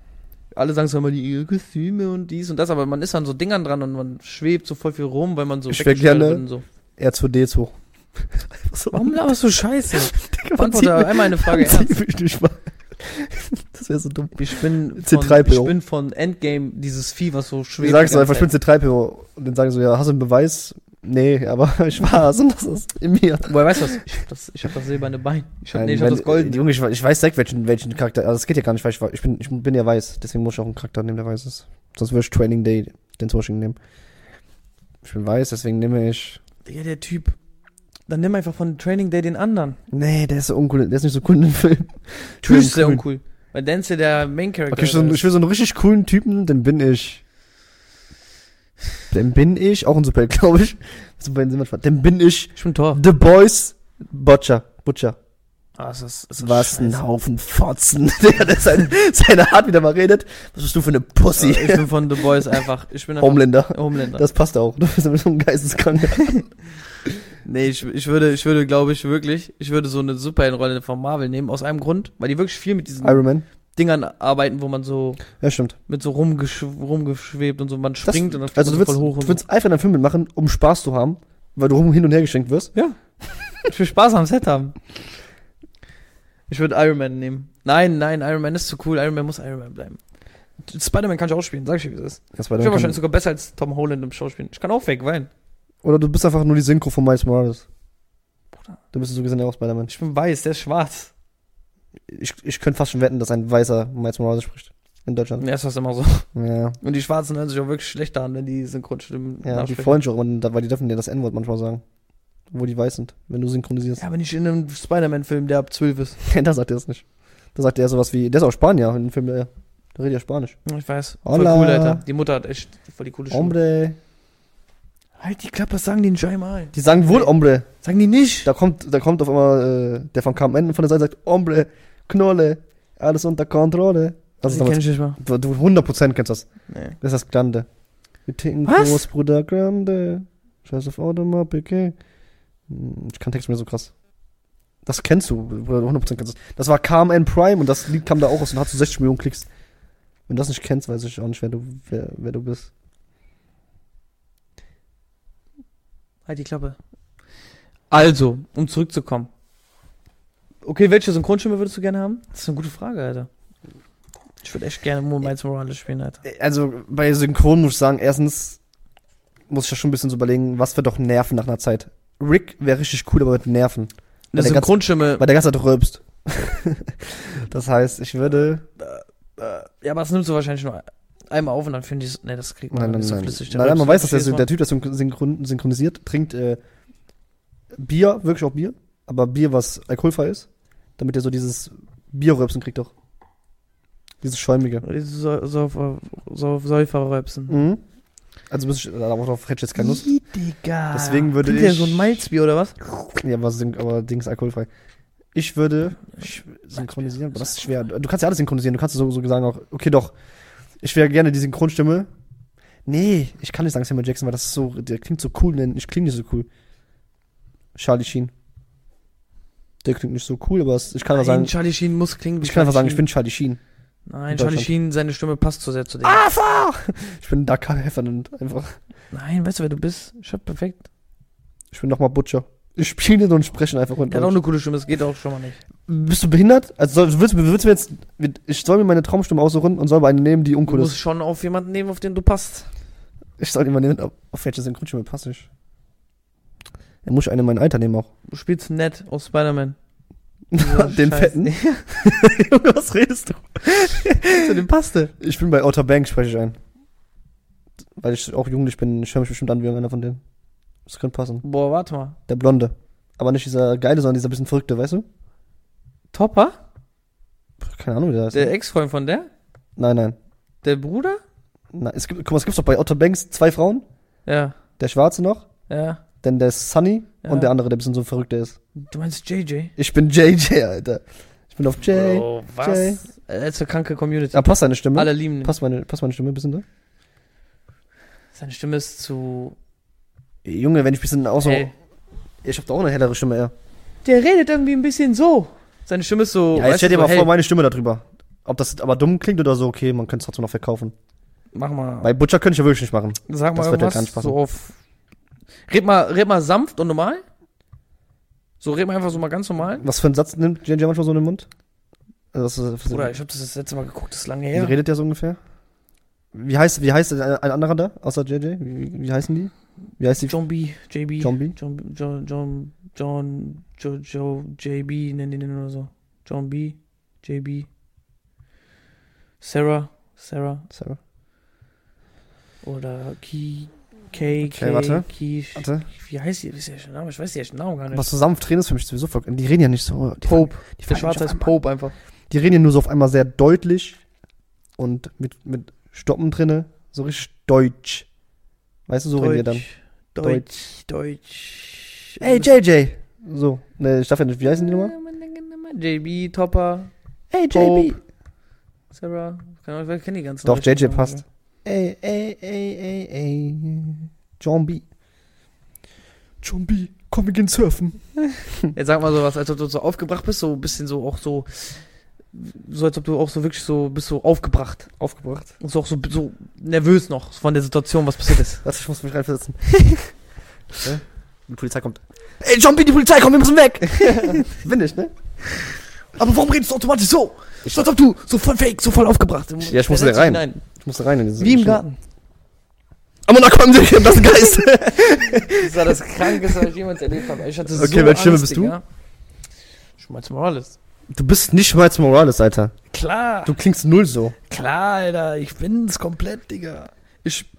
Alle sagen so immer die ihre Kostüme und dies und das, aber man ist an so Dingern dran und man schwebt so voll viel rum, weil man so Ich wär weggestellt gerne- wird und so. R2D2. Einfach so. Warum laberst du Scheiße? Digga, man sieht Antworte mich- einmal eine Frage man sieht ernst. mich nicht mal. Das wäre so dumm. Ich bin, von, C3PO. ich bin von Endgame dieses Vieh, was so schwebt. Du sagst die so einfach, ganze ich bin C3PO. Und dann sagen sie so, ja, hast du einen Beweis? Nee, aber ich war's und das ist in mir. Zeit. Woher weißt du was? Ich hab das, ich hab das silberne Bein. Ich hab, nee, ich hab Nein, das wenn- goldene. Junge, ich, we- ich weiß direkt, welchen, welchen Charakter. Also, das geht ja gar nicht, weil ich, war- ich, bin, ich bin ja weiß. Deswegen muss ich auch einen Charakter nehmen, der weiß ist. Sonst würde ich Training Day den Swashing nehmen. Ich bin weiß, deswegen nehme ich. Digga, der Typ. Dann nimm einfach von Training Day den anderen. Nee, der ist so uncool. Der ist nicht so cool in dem Film. Typ ist Green sehr Green. uncool. Weil Dan ist ja der Main Character. Okay, ich, will so, ich will so einen richtig coolen Typen, dann bin ich. Dann bin ich, auch ein Superheld, glaube ich. Superheld sind manchmal- Dann bin ich ich bin Tor. The Boys Butcher. Butcher. Ah, es ist, es ist Was scheiße. Äh, ein Haufen Fotzen. Der, der seine, seine Art wieder mal redet. Was bist du für eine Pussy? Ich bin von The Boys einfach. Ich bin einfach Homelander. Homelander. Das passt auch. Du bist so ein Geisteskranker. nee, ich, ich würde, ich würde, glaube ich, wirklich, ich würde so eine Superheldenrolle von Marvel nehmen, aus einem Grund, weil die wirklich viel mit diesen Iron Man. Dingern arbeiten, wo man so Ja, stimmt. mit so rumgesch rumgeschwebt und so, man springt und dann also man du so willst, du und so. willst einfach einen Film mitmachen, um Spaß zu haben, weil du rum hin und her geschenkt wirst. für Spaß am Set haben. Ich würde Iron Man nehmen. Nein, nein, Iron Man ist zu cool. Iron Man muss Iron Man bleiben. Spider-Man kann ich auch spielen, sag ich dir, wie es ist. Das war Ich dann bin kann, wahrscheinlich sogar besser als Tom Holland im Schauspielen. Ich kann auch fake weinen. oder du bist einfach nur die Synchro von Miles Morales. Du bist so gesehen ja auch Spider-Man. Ich bin weiß, der ist schwarz. Ich, ich könnte fast schon wetten, dass ein weißer Miles Morales spricht. In Deutschland. Ja, ist das immer so. Ja. Und die Schwarzen hören sich auch wirklich schlecht an, wenn die Synchronstimmen Ja, die nachsprechen. freuen sich auch, immer, da- weil die dürfen dir das N-Wort manchmal sagen. Wo die weiß sind, wenn du synchronisierst. Ja, aber nicht in einem Spider-Man-Film, der ab 12 ist. da sagt er das nicht. Da sagt er sowas wie, der ist auch Spanier in dem Film, der, der redet ja Spanisch. Ich weiß. Hola. Voll cool, Alter. Die Mutter hat echt voll die coole Stimme. Hombre. Halt die Klappe, was sagen die nicht einmal? Die sagen wohl Hombre. Sagen die nicht? Da kommt, da kommt auf einmal äh, der von KMN von der Seite und sagt, Hombre, Knolle, alles unter Kontrolle. Das ist die kenn damals, Also ich nicht mal. du, du 100% kennst das. Nee. Das ist das Grande. Wir ticken Was? groß, Bruder Grande. Scheiß auf Audemars Piquet. Hm, Ich kann Text mehr so krass. Das kennst du, Bruder, 100% kennst du das. Das war KMN Prime und das Lied kam da auch raus und hat so 60 Millionen Klicks. Wenn du das nicht kennst, weiß ich auch nicht, wer du, wer, wer du bist. Halt die Klappe. Also, um zurückzukommen. Okay, welche Synchronstimme würdest du gerne haben? Das ist eine gute Frage, Alter. Ich würde echt gerne Mo Miles Morales spielen, Alter. also bei Synchron muss ich sagen, erstens muss ich ja schon ein bisschen so überlegen, was wir doch nerven nach einer Zeit. Rick wäre richtig cool, aber mit Nerven. der Eine ganze- Synchronstimme. Weil der ganze Zeit rülpst. das heißt, ich würde. Äh, Ja, aber das nimmst du wahrscheinlich nur einmal auf und dann finde ich es. Nee, das kriegt man Nein, nein, nicht so nein. flüssig. Nein, nein, man weiß, dass der, Jedes Mal. der Typ, der synchron, synchronisiert, trinkt äh, Bier, wirklich auch Bier, aber Bier, was alkoholfrei ist, damit er so dieses Bierrülpsen kriegt auch. Dieses Schäumige. Diese Sau- Sau- Sau- Säuferröpsen. Mhm. Also, muss ich, darauf hätte ich jetzt keine Lust. Ih, Digga. Deswegen würde Trinkt der ich- so ein Malzbier oder was? Ja, aber, syn- aber Dings alkoholfrei. Ich würde sch- synchronisieren, aber das ist schwer. Du kannst ja alles synchronisieren. Du kannst so, so sagen auch, okay, doch. Ich wäre gerne die Synchronstimme. Nee, ich kann nicht sagen Samuel Jackson, weil das ist so, der klingt so cool, denn ich klinge nicht so cool. Charlie Sheen. Der klingt nicht so cool, aber es, ich kann Nein, einfach sagen, Charlie Sheen muss klingen wie ich kann einfach sagen, ich Charlie bin Charlie Sheen. Sheen. Nein, in Charlie Deutschland. Ah! Sheen, seine Stimme passt zu sehr zu dem. Ich bin Dakar Heffernan einfach. Nein, weißt du, wer du bist? Ich hab perfekt. Ich bin nochmal Butcher. Ich spiele und spreche einfach Der runter. hat auch eine coole Stimme, das geht auch schon mal nicht. Bist du behindert? Also soll, willst, du- willst du mir jetzt, ich soll mir meine Traumstimme aussuchen und soll mir eine nehmen, die Du uncool ist. musst schon auf jemanden nehmen, auf den du passt. Ich soll jemanden nehmen, auf- auf welche Synchronstimme passe ich. Dann muss ich einen in mein Alter nehmen auch. Du spielst nett aus Spider-Man. Den Scheiß. fetten. Junge, was redest du? Zu dem passte. Ich bin bei Outer Banks, spreche ich ein. Weil ich auch jugendlich bin, ich höre mich bestimmt an wie einer von denen. Das könnte passen. Boah, warte mal. Der Blonde. Aber nicht dieser Geile, sondern dieser bisschen Verrückte, weißt du? Topper? Keine Ahnung, wie der heißt. Der Ex-Freund von der? nein, nein. Der Bruder? Na, es gibt, guck mal, es gibt doch bei Outer Banks zwei Frauen. Ja, Der Schwarze noch, ja. dann der Sunny Ja. und der andere, der bisschen so verrückter ist. Du meinst JJ? Ich bin JJ, Alter. Ich bin auf J. Bro, was? Das ist eine kranke Community. Ah, passt deine Stimme? Alle lieben ihn. Passt meine, passt meine Stimme ein bisschen, ne? Seine Stimme ist zu... Junge, wenn ich ein bisschen auch so. Ey. Ich hab da auch eine hellere Stimme, ja. Der redet irgendwie ein bisschen so. Seine Stimme ist so... ja jetzt weißt stell du, dir so mal hell. vor, meine Stimme darüber. Ob das aber dumm klingt oder so, okay, man könnte es trotzdem noch verkaufen. Mach mal. Bei Butcher könnte ich ja wirklich nicht machen. Sag mal Das wird ja gar irgendwas nicht passen. so auf. Red mal, red mal sanft und normal. So, red mal einfach so mal ganz normal. Was für einen Satz nimmt JJ manchmal so in den Mund? Also, was ist das für- Oder ich habe das das letzte Mal geguckt, das ist lange wie her. redet der so ungefähr? Wie heißt, wie heißt ein, ein anderer da, außer JJ? Wie, wie heißen die? Wie heißt die? John B, JB. John B? John, B- John, John, John, Jo, Jo, JB, nennen die den oder ne, so. John B, JB. Sarah, Sarah. Sarah. Oder Ki, K, Okay, K, warte. Ki, Warte. wie heißt die? Wie ist der Name? Ich weiß den Namen gar nicht. Was so sanft reden ist für mich sowieso voll. Die reden ja nicht so. Die Pope. Die, Der fangen Schwarze nicht auf heißt einmal- Pope einfach. die reden ja nur so auf einmal sehr deutlich und mit, mit Stoppen drinne. So richtig deutsch. Weißt du, so reden die dann. Deutsch, Deutsch. Ey, JJ! So. Ne, ich darf ja nicht. Wie heißen die nochmal? JB, Topper, Ey, Pope. JB! Sarah. Keine Ahnung, Ich kenne die ganzen. Doch, Leute. JJ passt. Ey, ey, ey, ey, ey. John B. John B. Komm, wir gehen surfen. Jetzt sag mal sowas, als ob du so aufgebracht bist, so ein bisschen so auch so, so als ob du auch so wirklich so bist so aufgebracht Aufgebracht. und so auch so, so nervös noch von der Situation, was passiert ist. Warte, ich muss mich reinversetzen. Hä? die Polizei kommt. Ey, John B., die Polizei kommt, wir müssen weg! Bin ich, ne? Aber warum redest du automatisch so? Ich- So, als ob du so voll fake, so voll aufgebracht. Ja, ich muss da rein. Ich muss da rein in diese Wie im Garten. Amon, da kommen sie, das ist ein Geist. Das war das Krankeste, was ich jemals erlebt habe. Ich hatte Okay, so welche Stimme Angst, bist du? Digga. Schmalz Morales. Du bist nicht Miles Morales, Alter. Klar, Du klingst null so. klar, Alter. Ich bin's komplett, Digga. Ich.